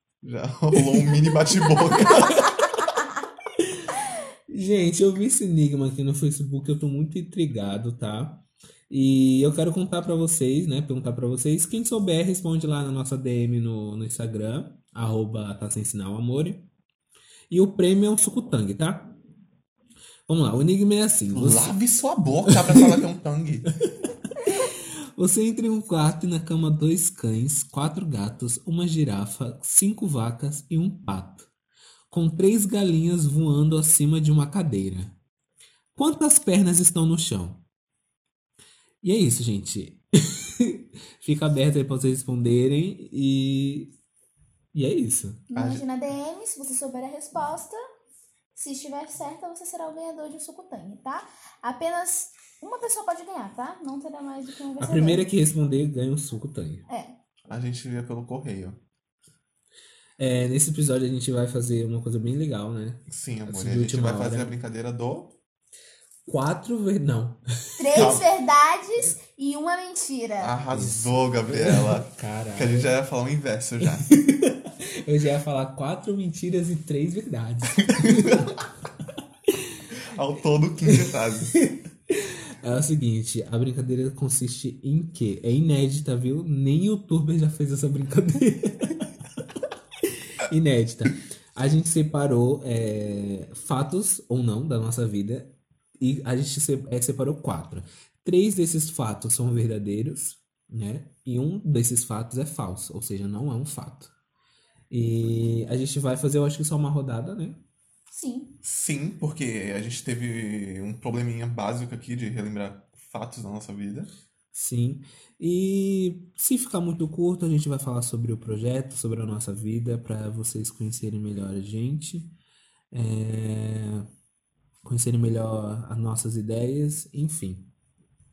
já rolou um mini bate-boca. Gente, eu vi esse enigma aqui no Facebook, eu tô muito intrigado, tá? E eu quero contar pra vocês, né? Perguntar pra vocês. Quem souber, responde lá na nossa DM no, no Instagram, arroba tá sem sinal amore. E o prêmio é um sucutangue, tá? Vamos lá, o enigma é assim. Você... Lave sua boca pra falar que é um tangue. Você entra em um quarto e na cama dois cães, quatro gatos, uma girafa, cinco vacas e um pato, com três galinhas voando acima de uma cadeira. Quantas pernas estão no chão? E é isso, gente. Fica aberto aí pra vocês responderem e. E é isso. Mande na DM, se você souber a resposta. Se estiver certa, você será o ganhador de um sucutane, tá? Apenas uma pessoa pode ganhar, tá? Não terá mais do que um A vencedor. primeira que responder ganha um suco tangue. É. A gente via pelo correio. É, nesse episódio a gente vai fazer uma coisa bem legal, né? Sim, amor. Essa e a gente última vai hora. fazer a brincadeira do. Quatro ver... Não. Três Calma. Ah. verdades e uma mentira. Arrasou, Gabriela. Caralho. Que a gente já ia falar o inverso já. Eu já ia falar quatro mentiras e três verdades. Ao todo, 15 frases. É o seguinte, a brincadeira consiste em quê? É inédita, viu? Nem youtuber já fez essa brincadeira. inédita. A gente separou é, fatos ou não da nossa vida e a gente se- é, separou quatro. Três desses fatos são verdadeiros, né? E um desses fatos é falso, ou seja, não é um fato. E a gente vai fazer, eu acho que só uma rodada, né? Sim. Sim, porque a gente teve um probleminha básico aqui de relembrar fatos da nossa vida. Sim. E se ficar muito curto, a gente vai falar sobre o projeto, sobre a nossa vida, para vocês conhecerem melhor a gente, é, conhecerem melhor as nossas ideias, enfim.